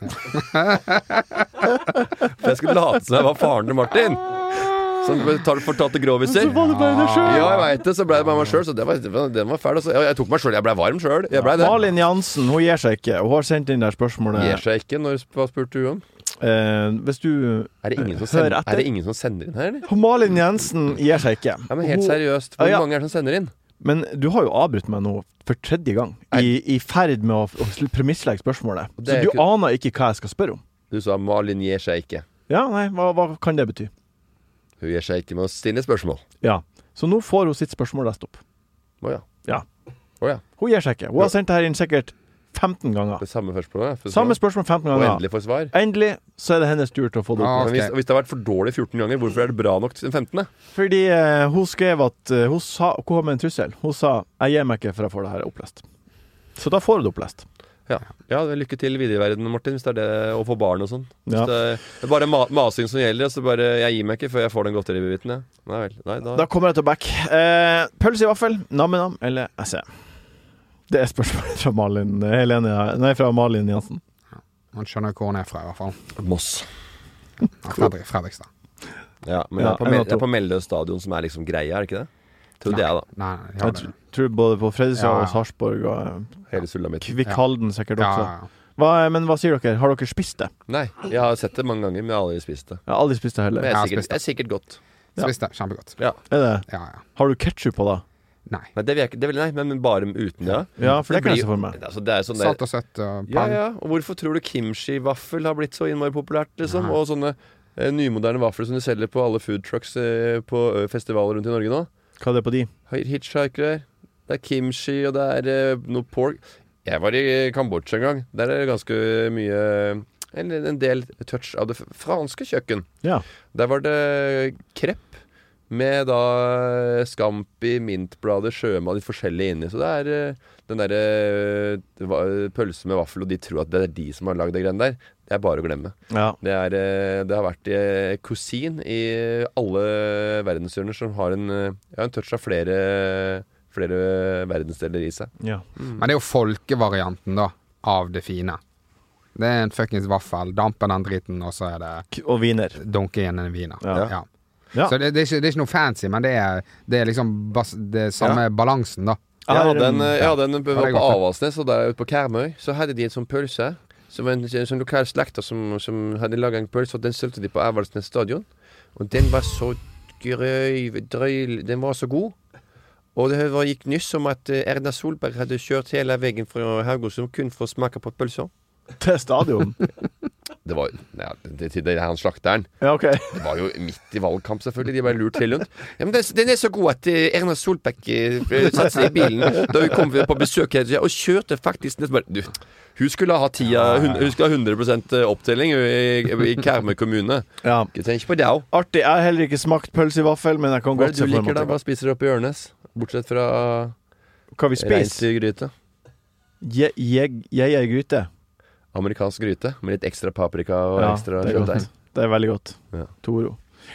For jeg skulle late som jeg var faren til Martin. Som tar- fortalte gråviser. Så var det bare deg sjøl? Ja, jeg veit det. Så ble det bare meg sjøl. Så det var, det var, den var fæl. Altså. Jeg, jeg tok meg sjøl. Jeg blei varm sjøl. Jeg blei det. Malin Jansen hun gir seg ikke. Hun har sendt inn det spørsmålet. Gir seg ikke. Når, hva spurte du om? Eh, hvis du Er det ingen som Hør sender, etter. er det ingen som sender inn her, eller? Hun Malin Jensen gir seg ikke. Ja, men helt Hun- seriøst. Hvor Ja, ja. mange er det som sender inn? Men du har jo avbrutt meg nå for tredje gang. I, i ferd med å, å sl- premisslegge spørsmålet. Det Så er du ikke- aner ikke hva jeg skal spørre om. Du sa Malin gir seg ikke. Ja, nei, hva, hva kan det bety? Hun gir seg ikke med å stille spørsmål. Ja. Så nå får hun sitt spørsmål lest opp. Å ja. Ja. Å ja. Hun gir seg ikke. Hun har sendt det her inn sikkert 15 ganger. Det samme spørsmålet. for- Samme spørsmål 15 Og ganger. endelig får svar. Endelig så er det hennes tur til å få det opp. Ah, Men hvis, ok. hvis det har vært for dårlig 14 ganger, hvorfor er det bra nok til den 15.? Fordi eh, hun skrev at eh, hun, sa, hun kom med en trussel. Hun sa 'jeg gir meg ikke før jeg får det her opplest'. Så da får hun det opplest. Ja, ja det er lykke til videre i verden, Martin, hvis det er det å få barn og sånn. Hvis Ja. Det, det er bare ma masing som gjelder, så bare jeg gir meg ikke før jeg får den godteribiten. Ja. Nei vel. Nei, da. Da kommer jeg til back. Eh, pølse i vaffel, nam-nam eller SE? Det er spørsmålet fra Malin eh, Helene Nei, fra Malin Jansen. Han skjønner hvor han er fra, i hvert fall. Moss. Ja, Fredrik, Fredrikstad. Ja, men Ja, det er på, en Mel- av to. det er på Meløy stadion som er liksom greia, er det ikke det? Trodde jeg, da. Nei, nei, ja, Jeg det, tr- tror både på Fredrikstad Ja, ja. og Sarpsborg og eh, Hele sulamitten. Kvikk Halden sikkert ja, også. ja, ja. Hva, men hva sier dere? Har dere spist det? Nei, jeg har sett det mange ganger, men jeg har aldri spist det. Jeg har aldri spist det heller. Men jeg Ja, er sikkert, spist det. jeg er sikkert godt. Ja. Spiste kjempegodt. Ja. Er det? Ja, ja. Har du ketsjup på da? Nei. Nei, det vil jeg ikke. Det vil, nei, men bare uten Mm. det. Ja, for det, kan jeg blir se jo- for meg. Altså, det er sånn der, Salt og søtt og Ja, pang. ja. Og hvorfor tror du kimchi-vaffel har blitt så innmari populært, liksom? Og sånne eh, nymoderne vafler som de selger på alle food trucks eh, på eh, festivaler rundt i Norge nå. Hva er det på de? Hi- Hitchhiker her. Det er kimchi, og det er eh, noe pork. Jeg var i eh, Kambodsja en gang. Der er det ganske mye Eller en del touch av det f- franske kjøkken. Ja. Der var det krepp med da eh, scampi, mintblader, sjømat, litt forskjellig inni. Så det er eh, den derre eh, det var- pølse med vaffel, og de tror at det er de som har lagd de greiene der. Det er bare å glemme. ja. Det, er, eh, det har vært eh, kusin i alle verdenshjørner som har en, eh, ja, en touch av flere, flere verdensdeler i seg. ja. Men det er jo folkevarianten, da, av det fine. Det er en fuckings vaffel. Damper den driten, og så er det K- Og wiener. dunke inn en wiener. Ja. Ja. Ja. Så det, det, er ikke, det er ikke noe fancy, men det er, det er liksom bas, det er samme balansen, da. Jeg Er- hadde en, eh, jeg hadde en jeg Ja, var det er på godt, Avaldsnes, og der ute på Karmøy så hadde de en sånn pølse. Som var en, en sånn lokal slekter som, som hadde laga en pølse, og den solgte de på Avaldsnes stadion. Og den var så grøy, drøy Den var så god. Og det var, gikk nyss om at eh, Erna Solberg hadde kjørt hele veien fra Haugesund kun for å smake på pølser. Til stadion. Det var ja, til, til det han slakteren. Ja, OK. Det var jo midt i valgkamp, selvfølgelig. De ble lurt til rundt. Ja, men den, den er så god at eh, Erna Solberg eh, satte seg i bilen da hun kom på besøk her og kjørte faktisk nesten bare du, Hun skulle ha tida, hun, hun skulle ha 100 opptelling i, i Karmøy kommune. Ja. Ikke tenk på det òg. Artig. Jeg har heller ikke smakt pølse i vaffel, men jeg kan Hva er godt det du se for liker meg da? at Hva spiser du oppe i Ørnes? Bortsett fra jeg- Hva vi spiser? reinsdyrgryte. Jeg gir gryte. Amerikansk gryte med litt ekstra paprika og Ja, ekstra det er kjøttdeig. godt. Det er veldig godt. Ja. Toro.